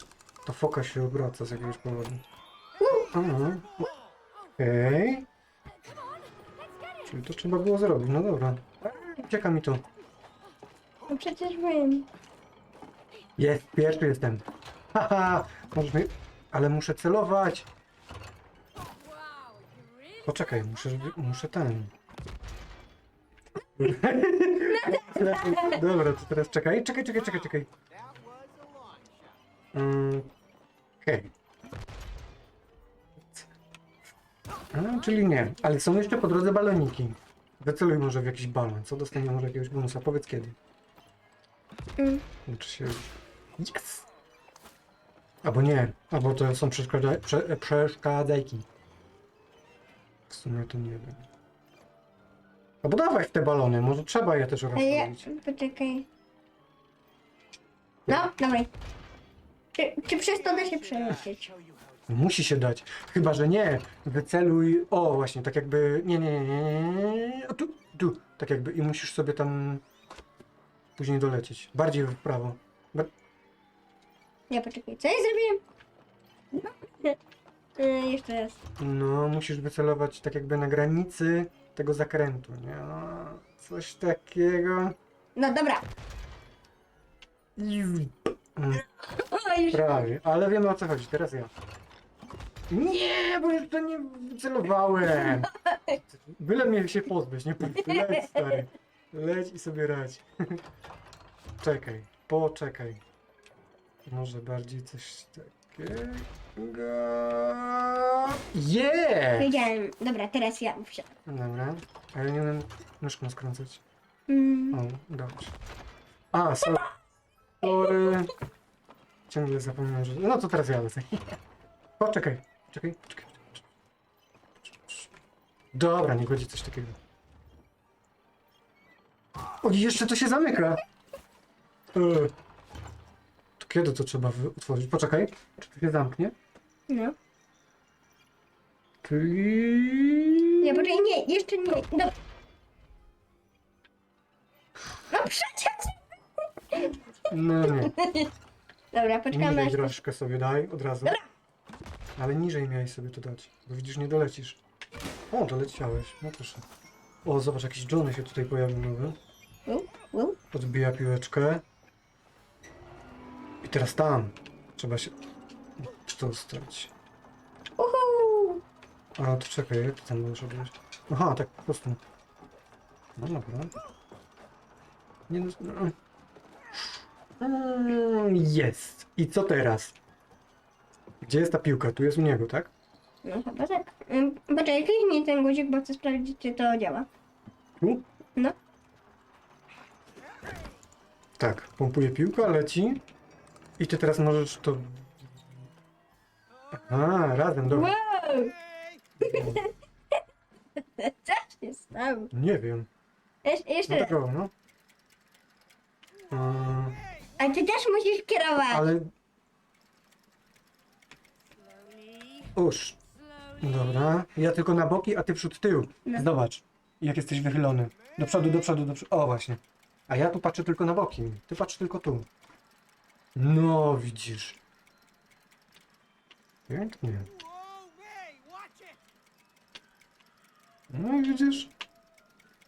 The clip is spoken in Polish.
To foka się obraca z jakiegoś powodu. Aha. Okej. Czyli to trzeba było zrobić, no dobra. Ucieka mi to. No przecież wiem. Jest, pierwszy jestem. Haha, możesz mnie... Ale muszę celować. Poczekaj, muszę, muszę ten. Dobra, to teraz czekaj, czekaj, czekaj, czekaj, czekaj. Mm, Okej. A, czyli nie, ale są jeszcze po drodze baloniki. Wyceluj może w jakiś balon, co dostanie może jakiegoś bonusa, powiedz kiedy. Mm. Uczy się. Yes! Albo nie, albo to są przeszkadza prze przeszkadzajki. W sumie to nie wiem. Albo dawaj w te balony, może trzeba je też A ja... rozwalić. Poczekaj. No, dawaj. Czy, czy przez to da się przelecieć? Musi się dać. Chyba, że nie. Wyceluj. O, właśnie, tak jakby. Nie, nie, nie, nie, nie, nie. O, tu, tu. Tak jakby. I musisz sobie tam później dolecieć. Bardziej w prawo. Ba- Nie, poczekaj, co ja zrobiłem? No. E, jeszcze raz. No, musisz wycelować tak jakby na granicy tego zakrętu, nie? No, coś takiego. No dobra. Mm, O, już. Prawie, ale wiemy o co chodzi. Teraz ja. Nie, bo już to nie wycelowałem. Byle mnie się pozbyć, nie leć stary. Leć i sobie radź. Czekaj, poczekaj. Może bardziej coś takiego. Yeah! Wiedziałem. Dobra, teraz ja wsiadam. Dobra, a ja nie umiem myszką skręcać. Mm. O, się. A, sorry. Sorry. Ciągle zapomniałem, że... No to teraz ja lecę. Poczekaj, czekaj, czekaj. Dobra, nie chodzi coś takiego. O, i jeszcze to się zamyka. To kiedy to trzeba otworzyć? Poczekaj, czy to się zamknie? No. Czyli... Nie, poczekaj, nie, jeszcze nie. Dobra. No przecież. No nie. Dobra, poczekamy Niżej aż... troszkę sobie daj, od razu. Ale niżej miałeś sobie to dać, bo widzisz, nie dolecisz. O, doleciałeś, no proszę. O, zobacz, jakiś Johnny się tutaj pojawił nowy. Odbija piłeczkę. Teraz tam. Trzeba się dostać. Uhu. A, to czekaj, jak ty tam możesz odejść? Aha, tak po prostu. No dobra. Nie no... no. Mm, Jest. I co teraz? Gdzie jest ta piłka? Tu jest u niego, tak? No chyba tak. Ym, Poczekaj, kliknij ten guzik, bo chcę sprawdzić, czy to działa. Tu? No. Tak, pompuje piłka, leci. I ty teraz możesz to... A, razem, dobra. Wow! Co się stało? Nie wiem. Jesz- No Jeszcze tak raz. o, no. Eee, A ty też musisz kierować. ale uż. Dobra. Ja tylko na boki, a ty przód tył. No. Zobacz. Jak jesteś wychylony. Do przodu, do przodu, do przodu. O właśnie. A ja tu patrzę tylko na boki. Ty patrz tylko tu. No widzisz. Pięknie. No i widzisz?